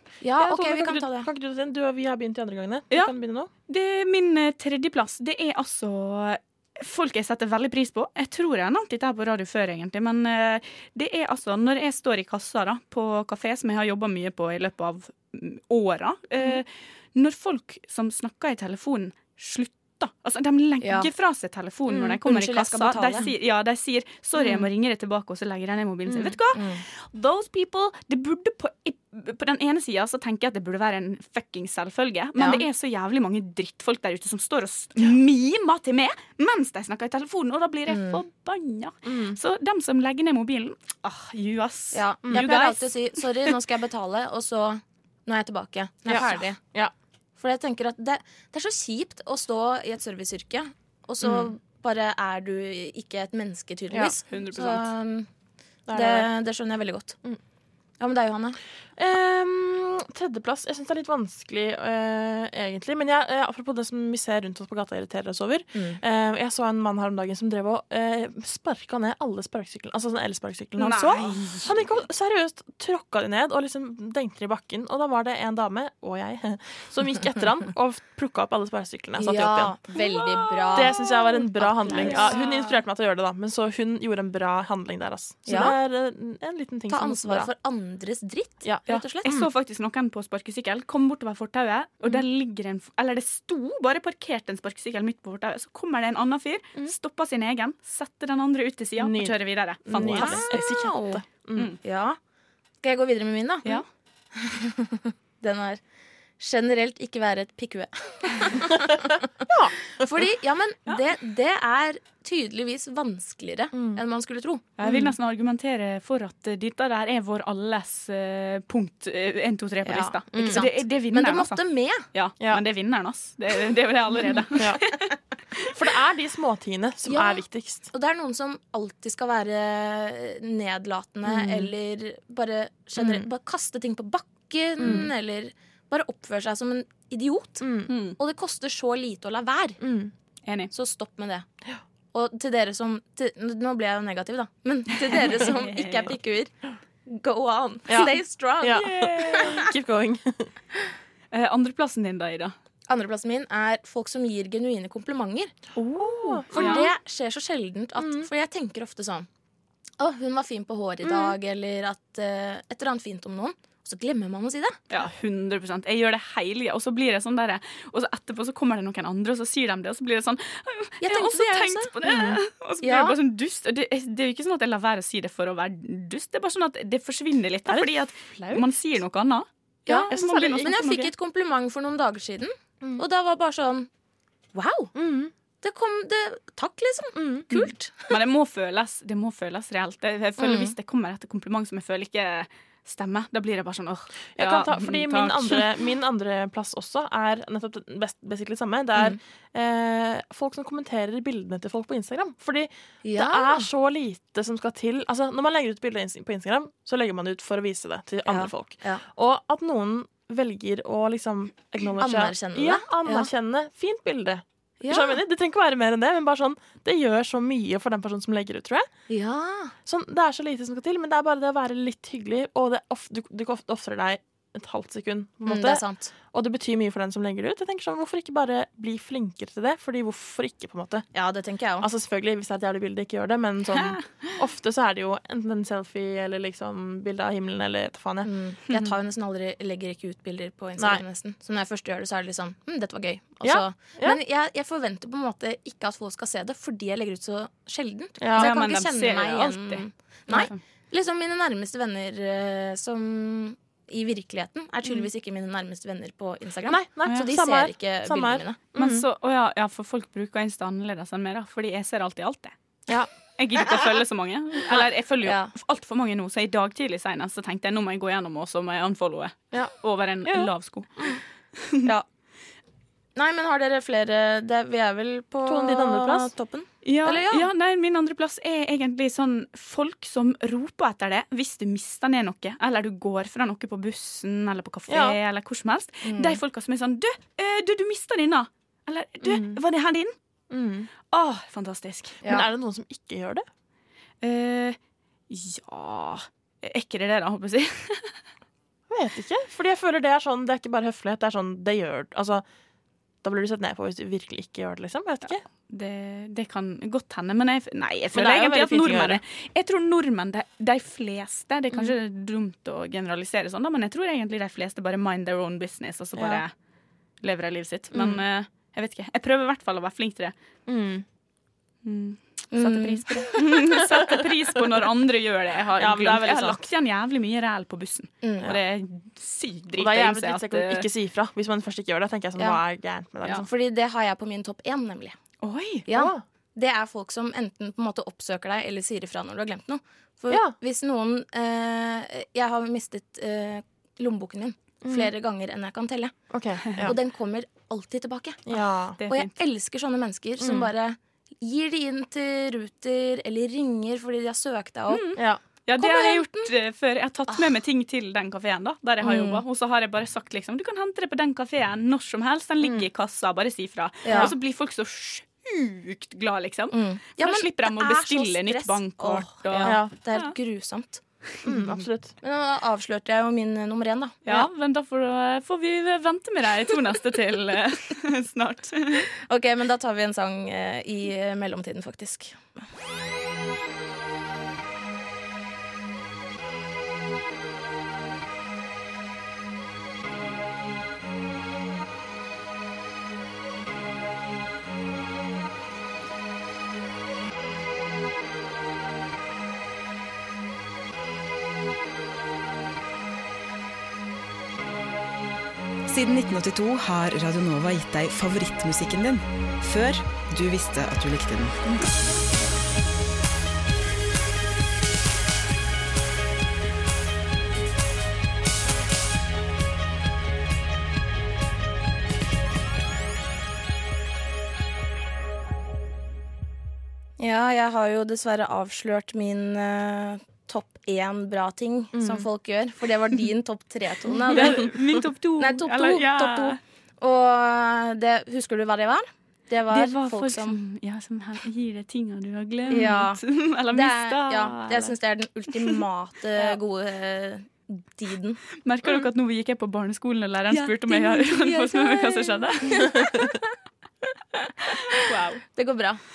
Ja, Ja, OK, Tone, vi kan ikke ta du, det. Kan ikke du ta den? Du og vi har begynt de andre gangene. Ja. Du kan begynne nå. Det er min eh, tredjeplass. Det er altså folk jeg setter veldig pris på. Jeg tror jeg har nevnt dette her på radio før, egentlig, men eh, det er altså når jeg står i kassa da, på kafé, som jeg har jobba mye på i løpet av mm, åra, eh, når folk som snakker i telefonen, slutter. Altså, de legger Ja. fra seg telefonen Mm, når de kommer unnskyld, i jeg skal kassa. De betale. sier, ja, de sier 'sorry, jeg må Mm. ringe deg tilbake', og så legger de ned mobilen sin. Vet du hva? Those people Det burde på, på den ene sida så tenker jeg at det burde være en fucking selvfølge, men Ja. det er så jævlig mange drittfolk der ute som står og s- mimer til meg mens de snakker i telefonen, og da blir Mm. jeg forbanna. Så dem som legger ned mobilen ah, You ass. Ja, Mm. jeg You pleier guys. alltid å si 'sorry, nå skal jeg betale', og så Nå er jeg tilbake. Nå er jeg Ja. ferdig. Ja. For jeg tenker at det, det er så kjipt å stå i et serviceyrke, og så bare er du ikke et menneske, tydeligvis. Ja, 100%. så um, Da er det, det skjønner jeg veldig godt. Mm. Ja, men det er Johanne. Ehm, tredjeplass. Jeg syns det er litt vanskelig, eh, egentlig. Men jeg, eh, apropos det som vi ser rundt oss på gata og irriterer oss over. Mm. eh, jeg så en mann her om dagen som drev og uh, sparka ned alle sparkesyklene. Altså den elsparkesykkelen han Nei. så. Han gikk og seriøst tråkka de ned og liksom dengte de i bakken. Og da var det en dame, og jeg, som gikk etter han og plukka opp alle sparkesyklene. og Satte de opp igjen. veldig bra. Det syns jeg var en bra Applaus. handling. Ja, hun inspirerte meg til å gjøre det, da, men så hun gjorde en bra handling der. ass. Så Ja. det er eh, en liten ting Ta som ansvar for andres dritt, Ja. rett og slett. Jeg så faktisk noen på sparkesykkel kom bortover fortauet, og der ligger en Eller det sto bare parkert en sparkesykkel midt på fortauet. Så kommer det en annen fyr, Mm. stopper sin egen, setter den andre ut til sida og Nydelig. kjører videre. Nydelig. Fantastisk. Etikette. Mm. Ja. Skal jeg gå videre med min, da? Ja. Den er generelt ikke være et pikkhue. Fordi, ja, men det, det er tydeligvis vanskeligere Mm. enn man skulle tro. Jeg vil nesten argumentere for at eh, dette der er vår alles eh, punkt eh, 1, 2, 3 på Ja, lista. ikke Så sant. Det, det er Men det vinneren, altså. måtte med. Ja, Ja. Men det er vinneren, ass. Det, det er jo det allerede. Ja. For det er de småtingene som Ja. er viktigst. Og det er noen som alltid skal være nedlatende Mm. eller bare generelt Bare kaste ting på bakken Mm. eller bare oppføre seg som en idiot. Og det koster så lite å la være. Enig. Så stopp med det. Og til dere som til, Nå ble jeg jo negativ, da. Men til dere som ikke er pikkuer, go on. Ja. Stay strong. Ja. Keep going. Eh, andreplassen din da, Ida? Andreplassen min er folk som gir genuine komplimenter. For Ja. det skjer så sjeldent at Mm. For jeg tenker ofte sånn Å, hun var fin på håret i dag, eller at eh, et eller annet fint om noen. Og så glemmer man å si det. Ja, 100 Jeg gjør det hele tida. Og så blir det sånn der, og så etterpå så kommer det noen andre, og så sier de det, og så blir det sånn Jeg, Jeg har tenkte også det, jeg tenkt også. på det! Og så blir Ja. det bare sånn dust. Og Det, det er jo ikke sånn at jeg lar være å si det for å være dust, det er bare sånn at det forsvinner litt. Da, fordi at man sier noe annet. Ja, jeg synes man begynner å det er sånn- Mm. Men jeg snakke om noe. fikk et kompliment for noen dager siden, og da var bare sånn Wow! Det kom det, Takk, liksom. Mm. Kult. Men det må føles, det må føles reelt. Jeg, jeg føler Hvis det kommer et kompliment som jeg føler ikke stemmer, da blir det bare sånn åh. Jeg ja, kan ta, fordi mm, min takk. andre, min andre plass også er nettopp det best, basically det samme. Det er Mm. eh, folk som kommenterer bildene til folk på Instagram. Fordi det er så lite som skal til. Altså, når man legger ut bilder på Instagram, så legger man det ut for å vise det til andre folk. Ja. Og at noen velger å liksom acknowledge Anerkjenne det. Ja, anerkjenne. Fint bilde. Ja. Skjønner du hva jeg mener? Det trenger ikke være mer enn det, men bare sånn, det gjør så mye for den personen som legger ut, tror jeg. Sånn, det er så lite som skal til, men det er bare det å være litt hyggelig, og det er of, du, du ofte ofrer deg et halvt sekund. På en Mm, måte. det er sant. Og det betyr mye for den som legger det ut. Jeg tenker sånn, Hvorfor ikke bare bli flinkere til det? Fordi hvorfor ikke, på en måte? Ja, det tenker jeg også. Altså Selvfølgelig, hvis det er et jævlig bilde, ikke gjør det, men sånn, ofte så er det jo enten en selfie eller liksom bilde av himmelen eller hva Mm. faen jeg. Jeg tar jo nesten aldri, legger ikke ut bilder på Instagram. nesten Så når jeg først gjør det, så er det liksom hm, 'Dette var gøy'. Og Ja, så- ja. Men jeg, jeg forventer på en måte ikke at folk skal se det, fordi jeg legger ut så sjelden. Ja. så jeg Ja, kan men ikke de kjenne ser meg jo igjen. Nei. Liksom mine nærmeste venner eh, som i virkeligheten er tydeligvis ikke mine nærmeste venner på Instagram. Nei, nei, så de samme her, ser ikke samme her. bildene mine. Men så, å ja, ja, for folk bruker Insta annerledes enn meg, da. Fordi jeg ser alltid alt, jeg. Ja. Jeg gidder ikke å følge så mange. Eller jeg følger jo Ja. altfor mange nå, så i dag tidlig senest så tenkte jeg nå må jeg gå gjennom og så må jeg unfollowe. Over en Ja. lav sko. ja. Nei, men har dere flere det, Vi er vel på Tone, din andreplass? toppen? Ja, Eller ja. nei, min andreplass er egentlig sånn folk som roper etter det hvis du mister ned noe, eller du går fra noe på bussen eller på kafé Ja. eller hvor som helst. Mm. De folka som er sånn Du, eh, du, du mista denne! Eller du, var det her din? Åh, fantastisk. Mm. Men Ja. er det noen som ikke gjør det? Eh, ja Er ikke det det, da, håper jeg å si? Jeg vet ikke. Fordi jeg føler det er sånn, det er ikke bare høflighet. Det er sånn, det gjør Altså, da blir du sett ned på hvis du virkelig ikke gjør det, liksom. Jeg vet ikke. Det, det kan godt hende, men jeg, f- nei, jeg Men føler det er jo egentlig veldig at fint å nordmenn gjøre. Jeg tror nordmenn, de, de fleste Det er kanskje Mm. dumt å generalisere sånn, da, men jeg tror egentlig de fleste bare mind their own business, og så bare Ja. lever de livet sitt. Men Mm. eh, jeg vet ikke. Jeg prøver i hvert fall å være flink til det. Mm. Setter pris på det. Setter pris på når andre gjør det. Jeg har, Mm. Ja, men det er glemt. veldig jeg har sant. lagt igjen jævlig mye ræl på bussen, Mm. og det er sykt Og drit det er å jævlig innse at, dritt å eh, ikke si ifra hvis man først ikke gjør det. tenker jeg sånn, Ja. hva er gærent med deg, Ja. liksom. Ah, Fordi det har jeg på min topp én, nemlig. Å. Ja. Det er folk som enten på en måte oppsøker deg eller sier ifra når du har glemt noe. For Ja. hvis noen eh, Jeg har mistet eh, lommeboken min Mm. flere ganger enn jeg kan telle. Ok, ja. Og den kommer alltid tilbake. Ja, det er og jeg fint. elsker sånne mennesker Mm. som bare gir de inn til Ruter eller ringer fordi de har søkt deg Mm, opp. Ja. Ja, det Kom og har jeg hent gjort eh, før. Jeg har tatt med meg ting til den kafeen da, der jeg har Mm. jobba. Og så har jeg bare sagt liksom Du kan hente det på den kafeen når som helst. Den ligger i kassa. Bare si fra. Mm. Ja. Og så blir folk så sjukt glad, liksom. Mm. For da slipper de å det er så bestille nytt stress. bankkort. Åh, og... ja. Det er helt grusomt. Mm, absolutt. Men nå avslørte jeg jo min eh, nummer én, da. Ja, men da får, eh, får vi vente med de to neste til eh, snart. Ok, men da tar vi en sang eh, i eh, mellomtiden, faktisk. Siden 1982 har Radionova gitt deg favorittmusikken din, før du visste at du likte den. Ja, jeg har jo dessverre avslørt min eh, topp én bra ting som folk gjør. For det var din topp tre-tone. Det er min topp to. Nei, topp to. Eller, ja. Topp to. Og det, husker du hva det var? Det var, det var folk, som ja, som her- gir deg tinga du har glemt. Ja. Eller Det er- mista. Ja, eller- jeg syns det er den ultimate gode eh, deeden. Merker dere at nå gikk jeg på barneskolen, og læreren Ja, spurte det om jeg har gjorde jeg fått med meg hva som skjedde? wow. Det går bra.